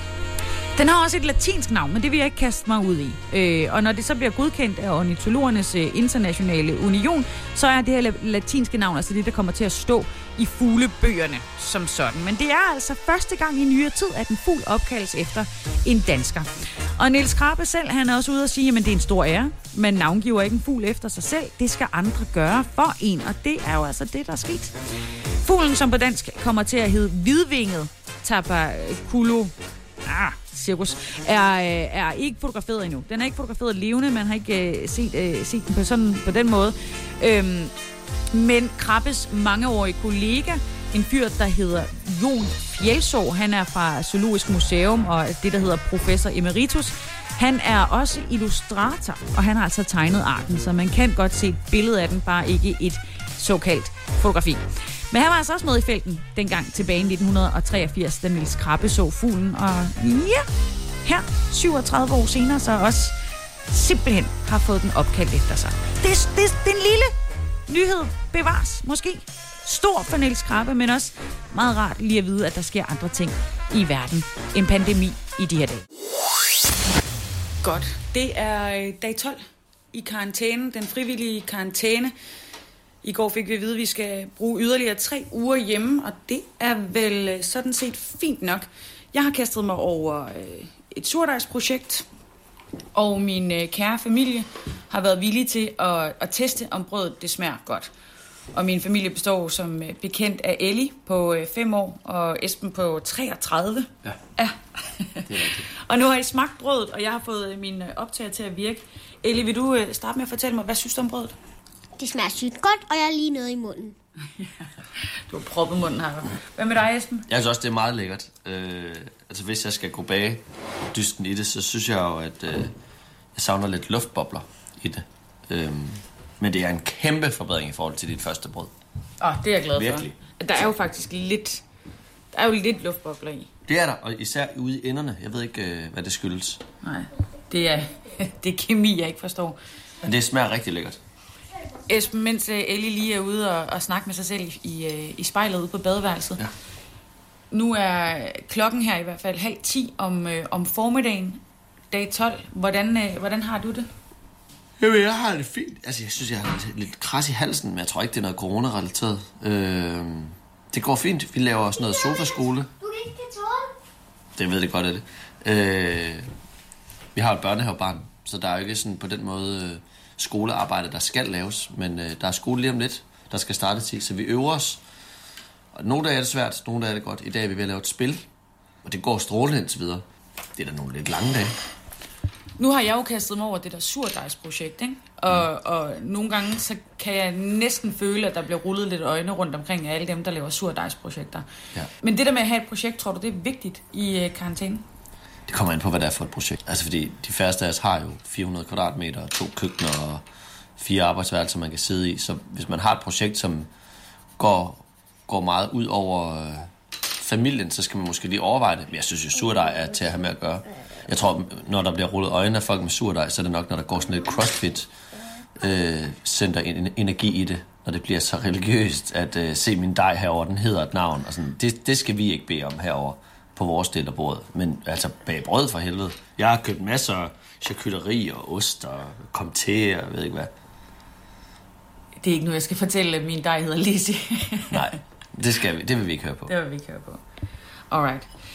Den har også et latinsk navn, men det vil jeg ikke kaste mig ud i. Øh, og når det så bliver godkendt af ornitologernes øh, internationale union, så er det her latinske navn altså det, der kommer til at stå i fuglebøgerne som sådan. Men det er altså første gang i nyere tid, at en fugl opkaldes efter en dansker. Og Niels Krabbe selv, han er også ude og sige, at det er en stor ære. Man navngiver ikke en fugl efter sig selv. Det skal andre gøre for en, og det er jo altså det, der er sket. Fuglen, som på dansk kommer til at hedde hvidvinget tabaculo ah, cirkus, er, øh, er ikke fotograferet endnu. Den er ikke fotograferet levende, man har ikke uh, set, uh, set den på, sådan, på den måde. Øhm, men Krabbes mangeårige kollega, en fyr, der hedder Jon Fjelså, han er fra Zoologisk Museum og det, der hedder Professor Emeritus. Han er også illustrator, og han har altså tegnet arten, så man kan godt se et billede af den, bare ikke et såkaldt fotografi. Men han var altså også med i felten dengang tilbage i 1983, da Niels Krabbe så fuglen. Og ja, her 37 år senere, så også simpelthen har fået den opkaldt efter sig. Det, det, det er en lille nyhed, bevares måske. Stor for Niels Krabbe, men også meget rart lige at vide, at der sker andre ting i verden. En pandemi i de her dage. Godt. Det er øh, dag 12 i karantæne, den frivillige karantæne. I går fik vi at vide, at vi skal bruge yderligere tre uger hjemme, og det er vel øh, sådan set fint nok. Jeg har kastet mig over øh, et surdejsprojekt, og min kære familie har været villige til at, at teste, om brødet det smager godt. Og min familie består som bekendt af Ellie på 5 år og Esben på 33. Ja. ja. det er rigtigt. Og nu har I smagt brødet, og jeg har fået min øh, optager til at virke. Ellie, vil du øh, starte med at fortælle mig, hvad synes du om brødet? Det smager sygt godt, og jeg har lige noget i munden. Du har proppet munden her. Hvad med dig, Esben? Jeg synes også, det er meget lækkert. Øh, altså, hvis jeg skal gå bag dysten i det, så synes jeg jo, at øh, jeg savner lidt luftbobler i det. Øh, men det er en kæmpe forbedring i forhold til dit første brød. Åh, oh, det er jeg glad Virkelig. for. Der er jo faktisk lidt... Der er jo lidt luftbobler i. Det er der, og især ude i enderne. Jeg ved ikke, øh, hvad det skyldes. Nej, det er, det er kemi, jeg ikke forstår. Men det smager rigtig lækkert. Esben, mens øh, Ellie lige er ude og, og snakke med sig selv i, i, øh, i spejlet ude på badeværelset. Ja. Nu er klokken her i hvert fald halv 10 om, øh, om formiddagen, dag 12. Hvordan, øh, hvordan har du det? Jamen, jeg har det fint. Altså, jeg synes, jeg har lidt- lidt kras i halsen, men jeg tror ikke, det er noget corona-relateret. Øh, det går fint. Vi laver sådan noget sofaskole. Du kan ikke tåle. Det ved det godt, er det. Øh, vi har et børnehavebarn, så der er jo ikke sådan på den måde øh, skolearbejde, der skal laves. Men øh, der er skole lige om lidt, der skal starte til, så vi øver os. Og nogle dage er det svært, nogle dage er det godt. I dag er vi ved at lave et spil, og det går strålende indtil videre. Det er da nogle lidt lange dage. Nu har jeg jo kastet mig over det der surdejsprojekt, ikke? Og, og nogle gange, så kan jeg næsten føle, at der bliver rullet lidt øjne rundt omkring af alle dem, der laver surdejsprojekter. Ja. Men det der med at have et projekt, tror du, det er vigtigt i øh, karantæne? Det kommer an på, hvad det er for et projekt. Altså fordi de færreste af os har jo 400 kvadratmeter, to køkkener og fire arbejdsværelser, man kan sidde i. Så hvis man har et projekt, som går, går meget ud over øh, familien, så skal man måske lige overveje det. Men jeg synes jo, surdej er til at have med at gøre. Jeg tror, når der bliver rullet øjne af folk med surdej, så er det nok, når der går sådan lidt crossfit øh, center en- energi i det, når det bliver så religiøst, at øh, se min dej herover den hedder et navn. Og sådan. Det, det skal vi ikke bede om herover på vores del af bordet. Men altså bag brød for helvede. Jeg har købt masser af charcuterie og ost og comté og ved ikke hvad. Det er ikke nu, jeg skal fortælle, at min dej hedder Lizzie. Nej, det, skal vi, det vil vi ikke høre på. det vil vi ikke høre på. Alright.